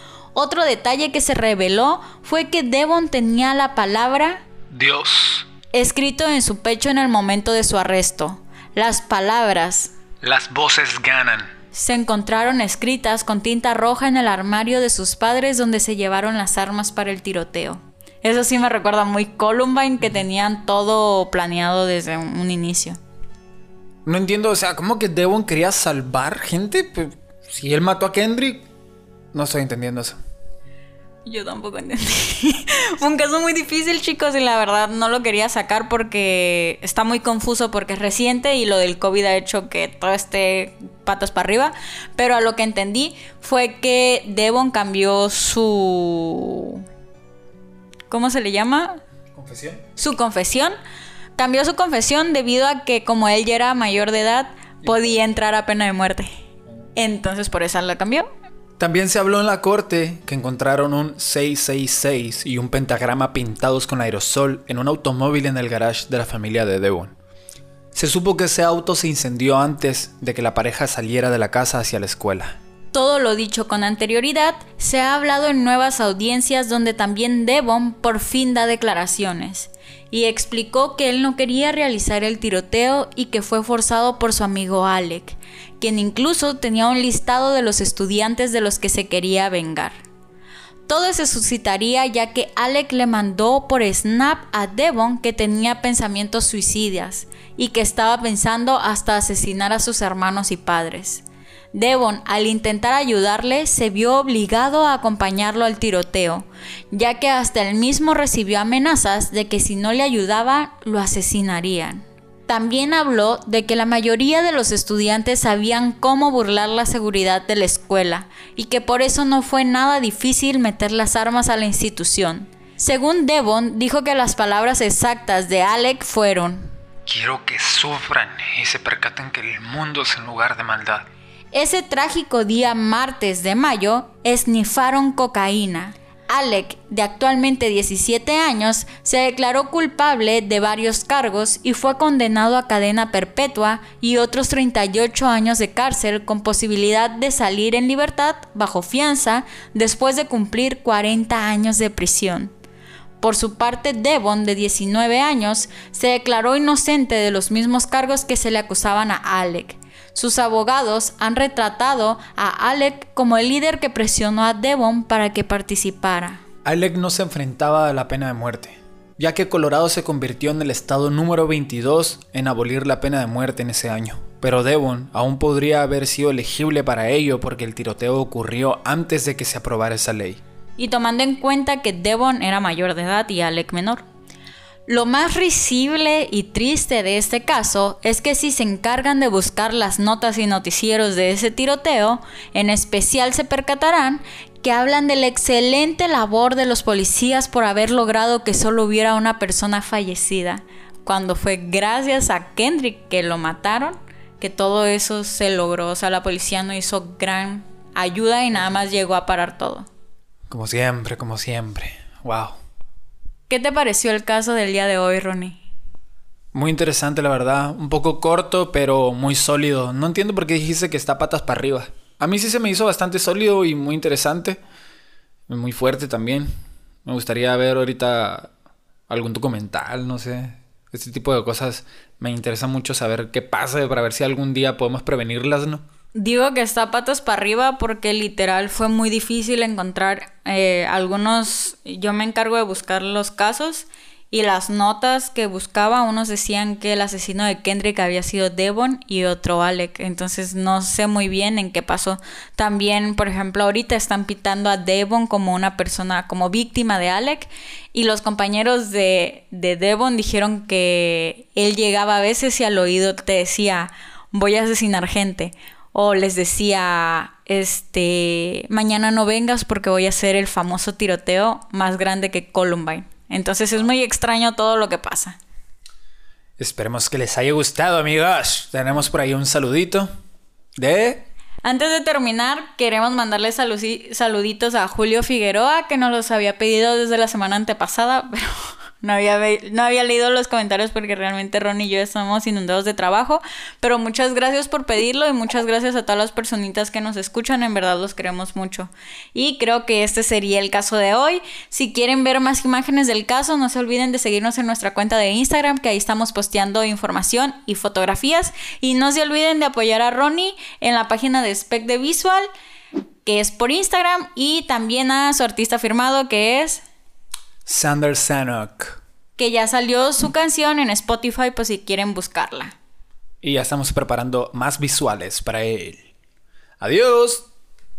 Otro detalle que se reveló fue que Devon tenía la palabra Dios escrito en su pecho en el momento de su arresto. Las palabras Las voces ganan se encontraron escritas con tinta roja en el armario de sus padres donde se llevaron las armas para el tiroteo. Eso sí me recuerda muy Columbine que tenían todo planeado desde un inicio. No entiendo, o sea, ¿cómo que Devon quería salvar gente? Pues, si él mató a Kendrick, no estoy entendiendo eso. Yo tampoco entendí. Fue un caso muy difícil, chicos, y la verdad no lo quería sacar porque está muy confuso porque es reciente y lo del COVID ha hecho que todo esté patas para arriba. Pero a lo que entendí fue que Devon cambió su... ¿Cómo se le llama? Confesión. Su confesión. Cambió su confesión debido a que como él ya era mayor de edad, podía entrar a pena de muerte. Entonces por eso la cambió. También se habló en la corte que encontraron un 666 y un pentagrama pintados con aerosol en un automóvil en el garage de la familia de Devon. Se supo que ese auto se incendió antes de que la pareja saliera de la casa hacia la escuela. Todo lo dicho con anterioridad se ha hablado en nuevas audiencias donde también Devon por fin da declaraciones y explicó que él no quería realizar el tiroteo y que fue forzado por su amigo Alec, quien incluso tenía un listado de los estudiantes de los que se quería vengar. Todo se suscitaría ya que Alec le mandó por Snap a Devon que tenía pensamientos suicidas y que estaba pensando hasta asesinar a sus hermanos y padres. Devon, al intentar ayudarle, se vio obligado a acompañarlo al tiroteo, ya que hasta él mismo recibió amenazas de que si no le ayudaba, lo asesinarían. También habló de que la mayoría de los estudiantes sabían cómo burlar la seguridad de la escuela y que por eso no fue nada difícil meter las armas a la institución. Según Devon, dijo que las palabras exactas de Alec fueron Quiero que sufran y se percaten que el mundo es un lugar de maldad. Ese trágico día martes de mayo esnifaron cocaína. Alec, de actualmente 17 años, se declaró culpable de varios cargos y fue condenado a cadena perpetua y otros 38 años de cárcel con posibilidad de salir en libertad bajo fianza después de cumplir 40 años de prisión. Por su parte, Devon, de 19 años, se declaró inocente de los mismos cargos que se le acusaban a Alec. Sus abogados han retratado a Alec como el líder que presionó a Devon para que participara. Alec no se enfrentaba a la pena de muerte, ya que Colorado se convirtió en el estado número 22 en abolir la pena de muerte en ese año. Pero Devon aún podría haber sido elegible para ello porque el tiroteo ocurrió antes de que se aprobara esa ley y tomando en cuenta que Devon era mayor de edad y Alec menor. Lo más risible y triste de este caso es que si se encargan de buscar las notas y noticieros de ese tiroteo, en especial se percatarán que hablan de la excelente labor de los policías por haber logrado que solo hubiera una persona fallecida, cuando fue gracias a Kendrick que lo mataron, que todo eso se logró, o sea, la policía no hizo gran ayuda y nada más llegó a parar todo. Como siempre, como siempre. Wow. ¿Qué te pareció el caso del día de hoy, Ronnie? Muy interesante, la verdad. Un poco corto, pero muy sólido. No entiendo por qué dijiste que está patas para arriba. A mí sí se me hizo bastante sólido y muy interesante. Muy fuerte también. Me gustaría ver ahorita algún documental, no sé. Este tipo de cosas me interesa mucho saber qué pasa para ver si algún día podemos prevenirlas, ¿no? Digo que está patas para arriba porque literal fue muy difícil encontrar eh, algunos, yo me encargo de buscar los casos y las notas que buscaba, unos decían que el asesino de Kendrick había sido Devon y otro Alec, entonces no sé muy bien en qué pasó. También, por ejemplo, ahorita están pitando a Devon como una persona, como víctima de Alec y los compañeros de, de Devon dijeron que él llegaba a veces y al oído te decía voy a asesinar gente o les decía, este, mañana no vengas porque voy a hacer el famoso tiroteo más grande que Columbine. Entonces es muy extraño todo lo que pasa. Esperemos que les haya gustado, amigos. Tenemos por ahí un saludito de... Antes de terminar, queremos mandarle saluditos a Julio Figueroa, que nos los había pedido desde la semana antepasada, pero no había, no había leído los comentarios porque realmente Ron y yo estamos inundados de trabajo. Pero muchas gracias por pedirlo y muchas gracias a todas las personitas que nos escuchan. En verdad los queremos mucho. Y creo que este sería el caso de hoy. Si quieren ver más imágenes del caso, no se olviden de seguirnos en nuestra cuenta de Instagram, que ahí estamos posteando información y fotografías. Y no se olviden de apoyar a Ronnie en la página de Spec de Visual, que es por Instagram. Y también a su artista firmado, que es Sander Sanok. Que ya salió su canción en Spotify, pues si quieren buscarla. Y ya estamos preparando más visuales para él. Adiós.